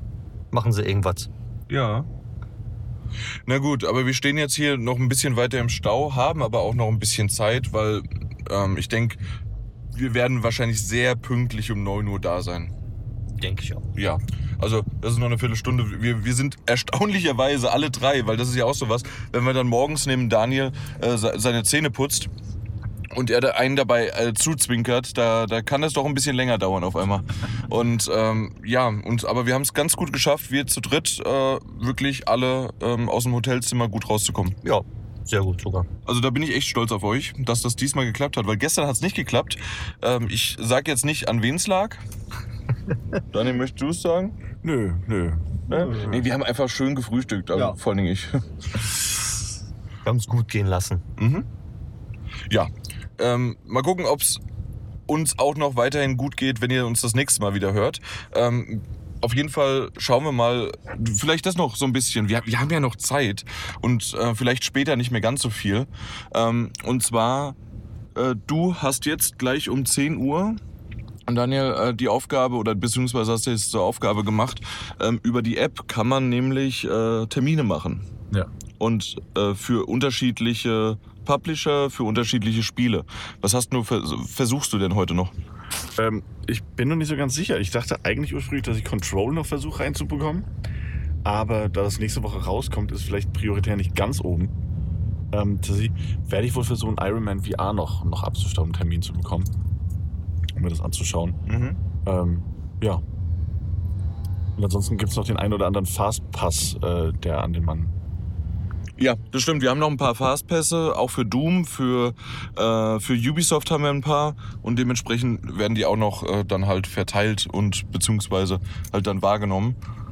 machen sie irgendwas. Ja. Na gut, aber wir stehen jetzt hier noch ein bisschen weiter im Stau, haben aber auch noch ein bisschen Zeit, weil ähm, ich denke, wir werden wahrscheinlich sehr pünktlich um 9 Uhr da sein. Denke ich auch. Ja, also das ist noch eine Viertelstunde. Wir, wir sind erstaunlicherweise alle drei, weil das ist ja auch sowas, wenn wir dann morgens neben Daniel äh, se- seine Zähne putzt und er da einen dabei äh, zuzwinkert, da, da kann das doch ein bisschen länger dauern auf einmal. Und ähm, ja, und, aber wir haben es ganz gut geschafft, wir zu dritt äh, wirklich alle ähm, aus dem Hotelzimmer gut rauszukommen. Ja, sehr gut sogar. Also da bin ich echt stolz auf euch, dass das diesmal geklappt hat, weil gestern hat es nicht geklappt. Ähm, ich sage jetzt nicht, an wen es lag. Daniel, möchtest du es sagen? Nö, nö. Ne? Nee, wir haben einfach schön gefrühstückt, also Ja. vor allen Dingen ich. Wir haben es gut gehen lassen. Mhm. Ja, ähm, mal gucken, ob es uns auch noch weiterhin gut geht, wenn ihr uns das nächste Mal wieder hört. Ähm, auf jeden Fall schauen wir mal, vielleicht das noch so ein bisschen. Wir, wir haben ja noch Zeit und äh, vielleicht später nicht mehr ganz so viel. Ähm, und zwar, äh, du hast jetzt gleich um 10 Uhr, Daniel, äh, die Aufgabe oder beziehungsweise hast du jetzt zur Aufgabe gemacht, ähm, über die App kann man nämlich äh, Termine machen Ja. und äh, für unterschiedliche Publisher, für unterschiedliche Spiele. Was hast du vers versuchst du denn heute noch? Ähm, ich bin noch nicht so ganz sicher. Ich dachte eigentlich ursprünglich, dass ich Control noch versuche reinzubekommen. Aber da das nächste Woche rauskommt, ist vielleicht prioritär nicht ganz oben. Ähm, tatsächlich werde ich wohl versuchen, Iron Man VR noch, noch abzustauben, einen Termin zu bekommen. Um mir das anzuschauen. Mhm. Ähm, ja. Und ansonsten gibt es noch den einen oder anderen Fastpass, äh, der an den Mann. Ja, das stimmt. Wir haben noch ein paar Fastpässe, auch für Doom, für, äh, für Ubisoft haben wir ein paar und dementsprechend werden die auch noch äh, dann halt verteilt und beziehungsweise halt dann wahrgenommen.